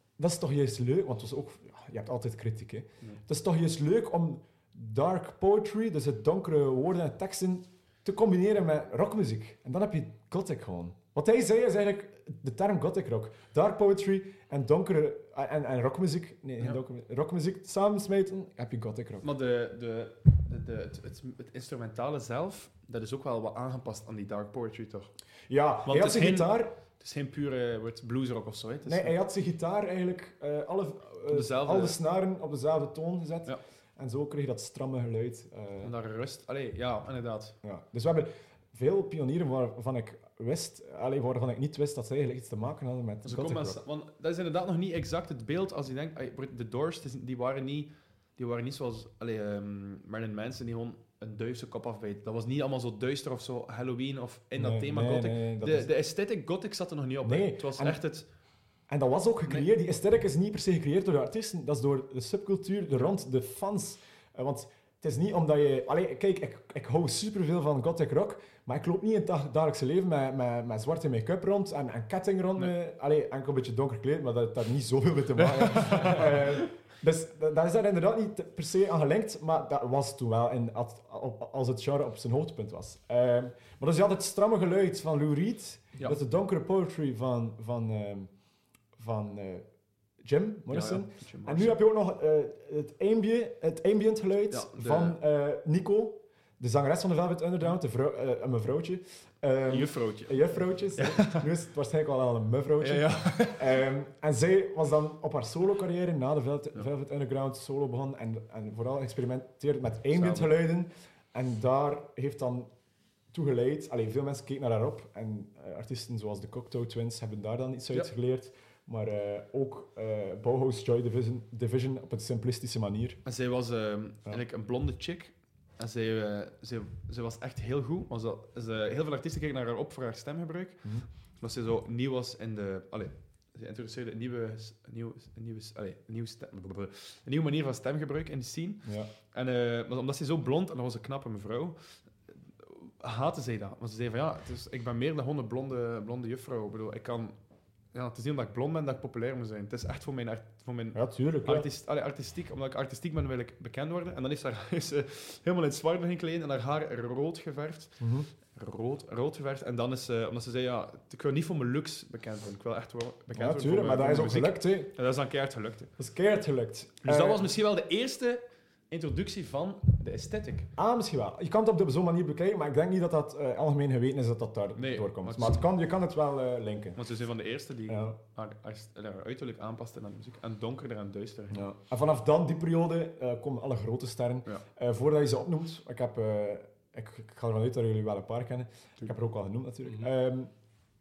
dat is toch juist leuk, want het was ook, ja, je hebt altijd kritiek hè. Nee. Het is toch juist leuk om dark poetry, dus het donkere woorden en teksten, te combineren met rockmuziek. En dan heb je gothic gewoon. Wat hij zei is eigenlijk de term gothic rock. Dark poetry en donkere... eh, En, en rockmuziek... Nee, geen Ja. donkere- rockmuziek samensmeten, heb je gothic rock. Maar de, de, de, de- het, het, het instrumentale zelf, dat is ook wel wat aangepast aan die dark poetry, toch? Ja, hij het had is zijn geen- gitaar... Het is geen pure eh, wordt bluesrock of zo. hè. Het is Nee, hij had zijn gitaar eigenlijk eh, alle, eh, Op dezelfde- al de snaren op dezelfde toon gezet. Ja. En zo kreeg je dat stramme geluid. eh, En daar rust. Allee, ja, inderdaad. ja. Dus we hebben veel pionieren waarvan ik wist, allee, waarvan ik niet wist dat ze eigenlijk iets te maken hadden met Ze gothic komen rock. als- want dat is inderdaad nog niet exact het beeld als je denkt. allee, broer, De Doors, het is- die waren niet, die waren niet zoals allee, ehm, Marilyn Manson, die gewoon een duifse kop afbeet. Dat was niet allemaal zo duister of zo Halloween of in dat Nee, thema nee, gothic. nee, dat de, is- de aesthetic gothic zat er nog niet op. hè. Nee, het was en- echt het. En dat was ook gecreëerd. Nee. Die aesthetic is niet per se gecreëerd door de artiesten. Dat is door de subcultuur, de rond, de fans. Eh, want het is niet omdat je... Allee, kijk, ik, ik hou superveel van gothic rock, maar ik loop niet in het dag- dagelijkse leven met, met, met zwarte make-up rond en, en ketting rond. Nee. me. Allee, enkel een beetje donker kleed, maar dat heeft daar niet zoveel mee te maken. Eh, dus dat dat is daar inderdaad niet per se aan gelinkt, maar dat was toen wel in, at- op- als het genre op zijn hoogtepunt was. Ehm, maar dus je had het stramme geluid van Lou Reed, Ja. dat de donkere poetry van, van, ehm, van eh, Jim Morrison. Ja, ja, Jim En nu Morrison. heb je ook nog eh, het, ambient, het ambient geluid Ja, de- van eh, Nico, de zangeres van de Velvet Underground, de vrou- eh, een mevrouwtje. Ehm, Een juffrouwtje. een juffrouwtje. sorry. Nu is het waarschijnlijk wel een mevrouwtje. Ehm, en zij was dan op haar solo-carrière na de Velvet, Ja. Velvet Underground solo begonnen en, en vooral experimenteerde met ambient geluiden. En daar heeft dan toe geleid, allee, veel mensen keken naar haar op en eh, artiesten zoals de Cocteau Twins hebben daar dan iets uit Ja. geleerd. Maar eh, ook eh, Bauhaus Joy Division, Division op een simplistische manier. En zij was ehm, eigenlijk een blonde chick. En zij, eh, zij, zij was echt heel goed. Want ze, ze- heel veel artiesten keken naar haar op voor haar stemgebruik. Mhm. Omdat ze zo nieuw was in de... Allee, ze introduceerde een nieuwe, s- een nieuwe, een nieuwe, s- allee, een nieuwe, stem, blablabla. een nieuwe manier van stemgebruik in de scene. Ja. En eh, maar omdat zij zo blond en dat was een knappe mevrouw, haatte zij dat. Want ze zei van ja, het is, ik ben meer dan gewoon een blonde, blonde juffrouw. Ik bedoel, ik kan... Ja, het is niet omdat ik blond ben dat ik populair moet zijn. Het is echt voor mijn, art- voor mijn ja, tuurlijk. ja. Artist, allee, artistiek, omdat ik artistiek ben, wil ik bekend worden. En dan is haar is ze helemaal in het zwart begin kleden en haar haar rood geverfd. Mhm. Rood, rood geverfd. En dan is ze, omdat ze zei, ja, ik wil niet voor mijn looks bekend worden. Ik wil echt wel bekend Ja, worden. tuurlijk, voor maar dat mijn- is voor ook Eh, mijn muziek. gelukt, hè. En dat is dan keihard gelukt. hè. Dat is keihard gelukt. Dus dat Eh, was misschien wel de eerste introductie van de aesthetic. Ah, misschien wel. Je kan het op de- zo'n manier bekijken, maar ik denk niet dat dat eh, algemeen geweten is dat dat daar Nee, doorkomt. maar Maar, het het kan, je kan het wel eh, linken. Want ze is een van de eerste die Ja. haar, haar- haar uiterlijk aanpaste aan de muziek. En donkerder en duisterder. Ja. En vanaf dan, die periode, eh, komen alle grote sterren. Ja. Eh, voordat je ze opnoemt, ik, heb, eh, ik, ik ga ervan uit dat jullie wel een paar kennen. Ik heb Tuurlijk. er ook al genoemd natuurlijk. Mhm. Ehm,